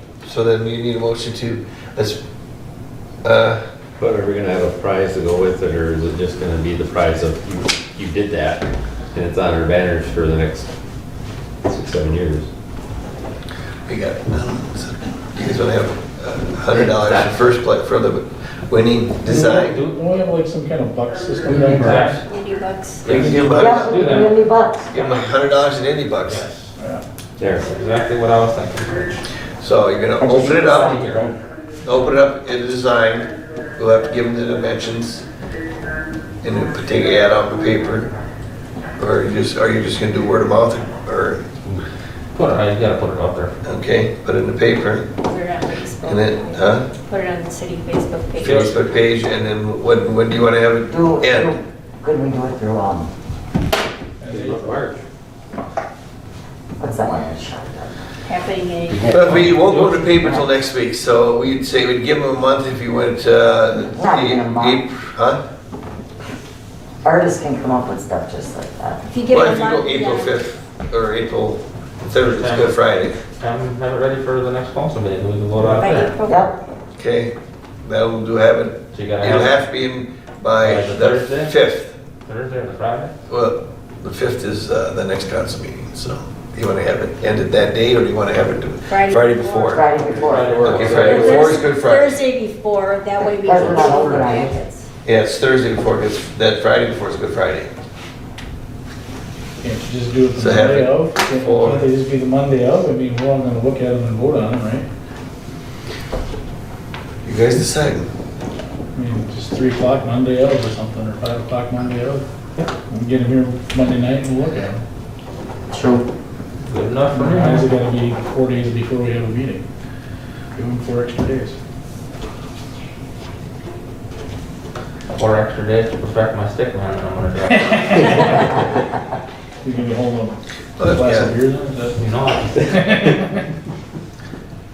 so then you need a motion to, let's, uh, But are we gonna have a prize to go with it, or is it just gonna be the prize of you, you did that? And it's on our banners for the next six, seven years. we got, you guys wanna have a hundred dollars for first place, for the winning design? Don't we have like some kind of buck system down there? You do bucks. We can give them a yeah, hundred, do that. really bucks. give them a hundred dollars and any bucks. Yes, There. that's exactly what I was thinking. So you're gonna open it up, open it up in design, we'll have to give them the dimensions and then take an ad on the paper. Or you just, are you just gonna do word of mouth or, Put it, you gotta put it out there. okay, put it in the paper Put it on Facebook. and then, huh? Put it on the city Facebook page. Yeah. Facebook page and then when, when do you wanna have Do, it do, end? could we do it through, um, March. what's that one? Happening in. But we won't go to paper till next week, so we'd say we'd give them a month if you went, uh, Not even a month. April, huh? Artists can come up with stuff just like that. If you give Well, if it a you go month. April yeah. fifth or April third, it's Good Friday. And have it ready for the next council meeting, we can vote on By it. April. Yep, Okay, that'll do have it. So you gotta It'll have have to be in by By the the Thursday? fifth. Thursday or Friday? Well, the fifth is uh, the next council meeting, so do you want to have it ended that day or do you want to have it do- Friday Friday before. before? Friday before. Friday works. Okay, Friday Thursday- before is Good Friday. Thursday before, that way we That's can not get over overnight. packets. Yeah, it's Thursday before, it's that Friday before is Good Friday. Can't you just do it So the have Monday it of? Can't for- can't they just be the Monday of? I mean, we're all gonna look at them and vote on them, right? You guys decide. I mean, just three o'clock Monday of or something, or five o'clock Monday of. And Get them here Monday night and look at them. True. Good enough for me. Why is it gotta be four days before we have a meeting? Give them four extra days. Four extra days to perfect my stick man, and I'm gonna drop it. You can hold them. Well, Last yeah. year, that, You know,